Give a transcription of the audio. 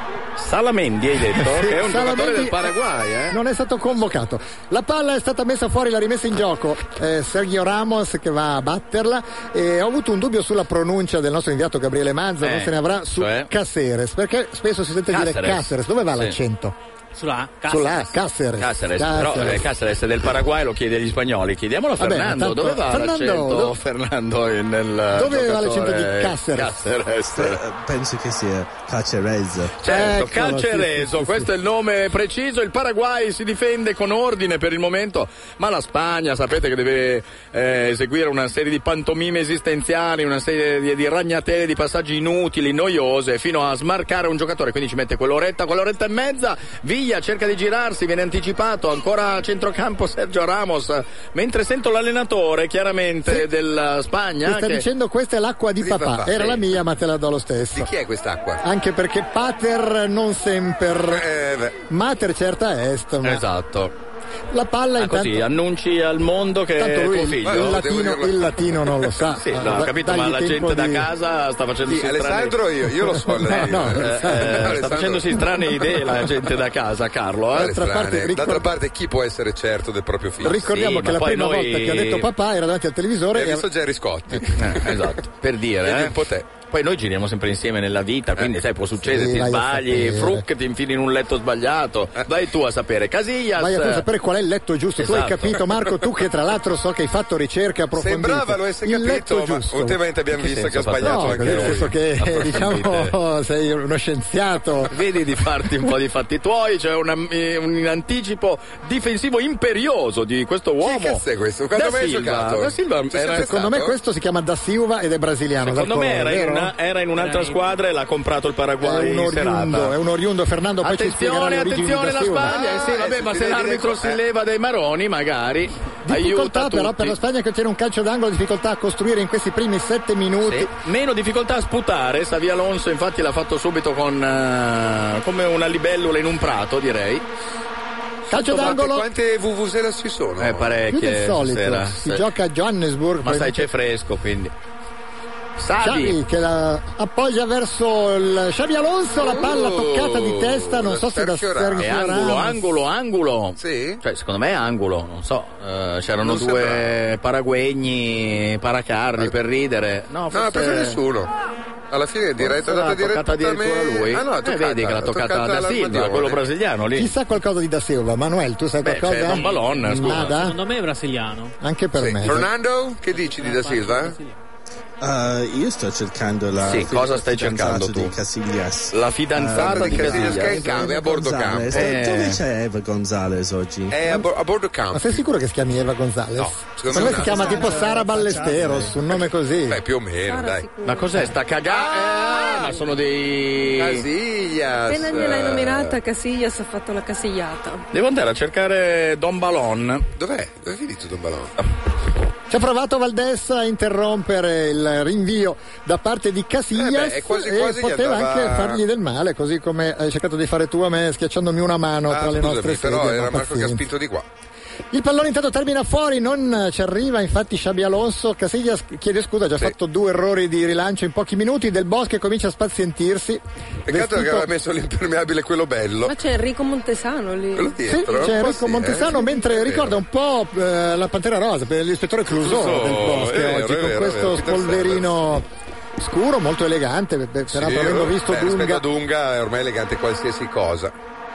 Salamendi hai detto? Sì, che è un giocatore Salamendi- del Paraguay, eh? Non è stato convocato. La palla è stata messa fuori, la rimessa in gioco. eh, Sergio Ramos che va a batterla. E ho avuto un dubbio sulla pronuncia del nostro inviato Gabriele Manza, Eh, non se ne avrà su cioè? Caceres, perché spesso si sente dire Cáceres. Caceres. Dove va Sì. l'accento? Sulla A, Cass- Sulla A, Caceres. Caceres, però eh, Caceres è del Paraguay lo chiede agli spagnoli. Chiediamolo a Vabbè, ma Fernando, tanto- dove va Fernando, l'accento dove- Fernando eh, nel Dove va giocatore? l'accento di Cáceres? Cáceres. Eh, Penso che sia Cacerez. Certo, Eccolo, sì, sì, Calcereso, sì, questo è il nome preciso. Il Paraguay si difende con ordine per il momento, ma la Spagna sapete che deve eh, eseguire una serie di pantomime esistenziali, una serie di, di ragnatele, di passaggi inutili, noiose, fino a smarcare un giocatore. Quindi ci mette quell'oretta, quell'oretta e mezza. Viglia cerca di girarsi, viene anticipato, ancora a centrocampo Sergio Ramos. Mentre sento l'allenatore, chiaramente, della Spagna. Ti sta che- dicendo questa è l'acqua di, Di papà. papà, Era sì. la mia, ma te la do lo Di stesso. chi è quest'acqua? Anche perché Pater non sempre. Eh, beh. Mater certa est, ma Esatto. la palla Ah, intanto. così, annunci al mondo che Tanto lui Eh, è tuo il, Eh, figlio. il latino, dirlo. il latino non lo sa. Sì, no, Allora, ho capito, dagli ma la tempo gente da di- casa sta facendosi Sì, strane- Alessandro io, io lo so. No, lei. no, Eh, eh, sta Alessandro- facendosi strane idee la gente da casa, Carlo. Guarda, Eh? D'altra strane. parte, ricordo- D'altra parte, chi può essere certo del proprio figlio? Ricordiamo Sì, che ma la poi prima noi- volta che ha detto papà era davanti al televisore Hai e visto Jerry Scotti? Eh, esatto, per Vedi dire. eh. un po' te. Poi noi giriamo sempre insieme nella vita, quindi sai, può succedere, Sì, ti vai a sbagli, sapere. fruc, ti infili in un letto sbagliato. Vai tu a sapere. Casillas. vai a tu sapere qual è il letto giusto. Tu hai Esatto. capito Marco, tu che tra l'altro so che hai fatto ricerche approfondite. Sembrava lo avessi il capito, letto ma giusto. ultimamente abbiamo che visto che ha senso, sbagliato No, Fatto nel anche senso lui. che eh, Approfondite. diciamo sei uno scienziato. Vedi di farti un po' di fatti tuoi, c'è una- eh, un, anticipo difensivo imperioso di questo uomo. cazzo è questo? Quando Da mai hai Silva, giocato? Da Silva C'è era- sempre Secondo me Esatto. questo si chiama Da Silva ed è brasiliano. Secondo me d'accordo, era in, vero? una- era in un'altra Veramente. squadra e l'ha comprato il Paraguay è un in oriundo, è serata. un oriundo Fernando, poi ci spiegherà Attenzione, le origini attenzione di Da la Silva. Spagna. Ah, Eh sì, vabbè, eh, ma si se deve l'arbitro dire- si eh. leva dai maroni, magari aiuta Difficoltà però tutti. per la Spagna che ottiene un calcio d'angolo, difficoltà a costruire in questi primi sette minuti. Sì. Meno difficoltà a sputare, Savi Alonso infatti l'ha fatto subito con eh, come una libellula in un prato, direi. Calcio Quante, d'angolo quante VVZ ci sono? Eh, più parecchie del solito. stasera. Si Sì. gioca a Johannesburg. Ma Ah, poi- sai c'è fresco, quindi. Savi, Xavi che la appoggia verso il Xavi Alonso, la palla Oh, toccata di testa, non da so se da Sergio Sergio è Ramos. angolo, Ramos. angolo, angolo. Sì? Cioè, secondo me è angolo, non so. eh, c'erano Non due sembrava. paraguegni, paracarri Ah. per ridere. No, No, ha forse preso nessuno. Alla fine è diretta, è L'ha andata toccata diretta addirittura lui. Ah, no, Eh, l'ha toccata, vedi che l'ha toccata da Silva, all'Armadione. quello brasiliano lì. Chissà qualcosa di Da Silva, Manuel, tu sai Beh, qualcosa? c'è Don Ballon, scusa. Nada? Secondo me è brasiliano. Anche per Sì. me. Fernando, che dici di Da Silva? Eh, io sto cercando la. Sì, cosa stai cercando fidanzata tu? Di Casillas. La fidanzata di Eh, di Casillas che è in Casillas. campo, è a bordo Gonzales. campo. Eh. Dove c'è Eva Gonzales oggi? È Eh, a, bo- a bordo Ma Ah, campo. sei sicuro che si chiami Eva Gonzalez? No, secondo Per me me no. si chiama tipo Sara Ballesteros, un nome così. Beh, più o meno, dai. Ma cos'è sta cagata? Ah! ma sono dei Casillas. Eh, Appena gliel'hai nominata, Casillas ha fatto la casigliata. Devo andare a cercare Don Balon. Dov'è? Dove è finito Don Balon? Ci ha provato Valdes a interrompere il rinvio da parte di Casillas Eh beh, è quasi e quasi gli poteva andava- anche fargli del male, così come hai cercato di fare tu a me schiacciandomi una mano Ah, tra le nostre scusami, però sedie, ma era Marco che ha pazienza. spinto di qua. Il pallone intanto termina fuori, non ci arriva, infatti Xabi Alonso, Casillas chiede scusa, ha già Sì. fatto due errori di rilancio in pochi minuti, Del Bosque comincia a spazientirsi. Peccato che Vestito- aveva messo l'impermeabile quello bello. Ma c'è Enrico Montesano Quello lì. Sì, dietro. c'è un po' Enrico sì, Montesano, eh. mentre È ricorda vero. un po' eh, la Pantera Rosa, per l'ispettore Clusò Clouseau, del Bosque è vero, oggi, è con vero, è questo vero, Peter spolverino scuro, molto elegante, per- per- peraltro Sì, oh, avendo visto beh, rispetto Dunga. a Dunga è ormai elegante qualsiasi cosa.